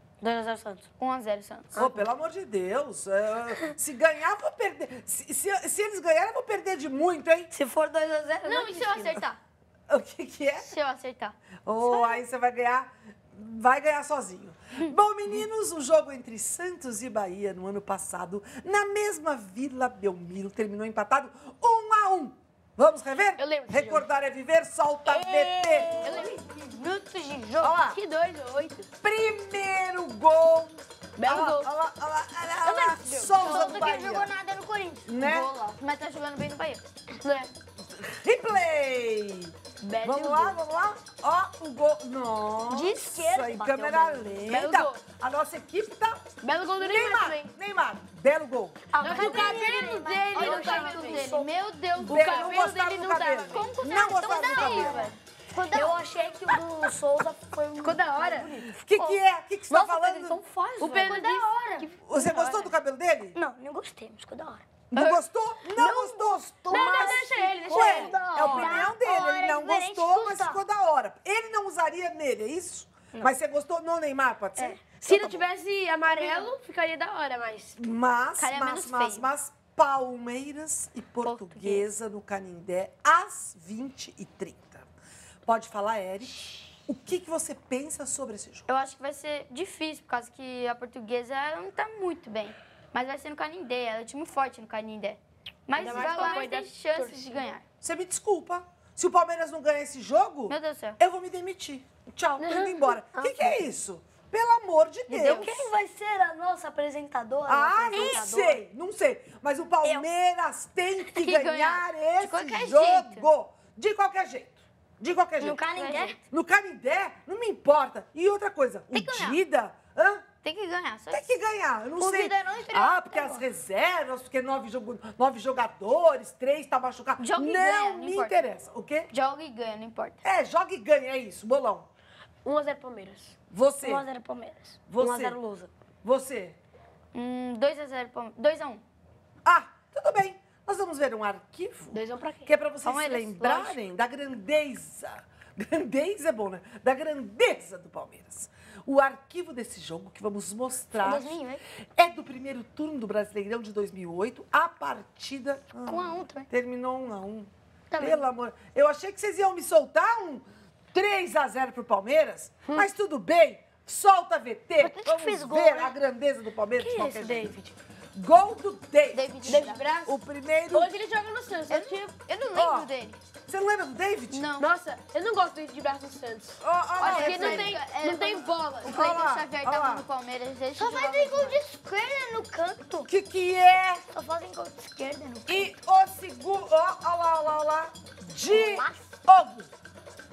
2x0 Santos. 1x0 Santos. Oh, pelo amor de Deus. é, se ganhar, vou perder. Se, se- se eles ganharem, eu vou perder de muito, hein? Se for 2x0, Não, e se eu acertar? O que, que é? Se eu acertar. Oh, aí você vai ganhar. Vai ganhar sozinho. Bom, meninos, o jogo entre Santos e Bahia no ano passado, na mesma Vila Belmiro, terminou empatado um a um. Vamos rever? Eu lembro Recordar é viver, solta Eu VT. lembro. Minutos de Olha jogo. lá. Que 2 ou 8. Primeiro gol. Belo Olha lá, gol. Olha lá, olha lá, olha lá, Eu olha lá. Souza do que Bahia. não jogou nada no Corinthians. Né? Bola. Mas tá jogando bem no Bahia. É? Replay. Belo Vamos lá, vamos lá. Ó, o gol. Nossa, De esquerda, em câmera lenta. gol. A nossa equipe tá... Belo gol do Neymar Neymar, também. Neymar, belo gol. Ah, mas o o cabelo dele Olha o cabelo dele. Meu Deus do Dele, céu. não cabelo dele do não cabelo. dava. Como que Não dá? gostava do cabelo. velho. Eu achei que o do Souza foi Ficou da hora. O que que é? O que que você tá Nossa, mas falando? eles são fáceis, O Pedro disse que... Você gostou do cabelo dele? Não, não gostei, mas ficou da hora. Não gostou? Não, gostou. Não, não, Mas deixa ele, deixa Ué, ele. É a opinião dele, hora, ele é não gostou, mas ficou da hora. Ele não usaria nele, é isso? Mas você gostou no Neymar, pode ser? Se Então não tivesse amarelo, ficaria da hora, mas... Mas, mas, mas, mas, Palmeiras e Portuguesa no Canindé, às 20h30. Pode falar, Eric. O que, que você pensa sobre esse jogo? Eu acho que vai ser difícil, por causa que a portuguesa não tá muito bem. Mas vai ser no Canindé, ela é um time forte no Canindé. Mas Ainda o mais a Palmeiras tem chances de torcida. ganhar. Você me desculpa. Se o Palmeiras não ganhar esse jogo, Meu Deus do céu. eu vou me demitir. Tchau, tô indo embora. O que, que é isso? Pelo amor de Deus. Quem vai ser a nossa apresentadora? Ah, a não apresentadora? sei, não sei. Mas o Palmeiras tem que, que ganhar, ganhar. De esse qualquer jogo. jeito. De qualquer jeito. De qualquer jeito. No Canindé? No Canindé, não me importa. E outra coisa, Tem o. Dida, hã? Tem que ganhar. Só Tem que ganhar, eu não O sei. Não ah, porque as agora. reservas, porque nove, jogo- nove jogadores, três tá machucado. Joga e não ganha, não me importa. interessa, o quê? Joga e ganha, não importa. É, joga e ganha, é isso, bolão. 1x0 Palmeiras. Você, 1x0 Palmeiras. você, 1x0 Lusa. você. Hum, 2x0 Palmeiras. 2x1. Ah, tudo bem. Nós vamos ver um arquivo 2x1 pra quê? que é para vocês se Palmeiras, lembrarem da grandeza. Grandeza é bom, né? Da grandeza do Palmeiras. O arquivo desse jogo que vamos mostrar 2008. é do primeiro turno do Brasileirão de 2008. A partida Com a um também. terminou 1 a 1. Também. Pelo amor. Eu achei que vocês iam me soltar um 3 a 0 pro Palmeiras, mas tudo bem. Solta a VT. Que Vamos ver gol, né? a grandeza do Palmeiras de Quem é qualquer esse jeito. David? Gol do David. David David Braz? O primeiro. Hoje ele joga no Santos. Eu, Eu não lembro Ó. dele. Você não lembra do David? Não. Nossa, eu não gosto do David Braz no Santos. Ó, ó lá, Acho que esse não tem, É, não tem bola. O Cleiton Xavier olha lá. tava no Palmeiras. Ele Só fazem gol de esquerda no canto. O que que é? Só fazem gol de esquerda no canto. E o segundo. Ó, ó lá, ó lá, ó lá. Diogo.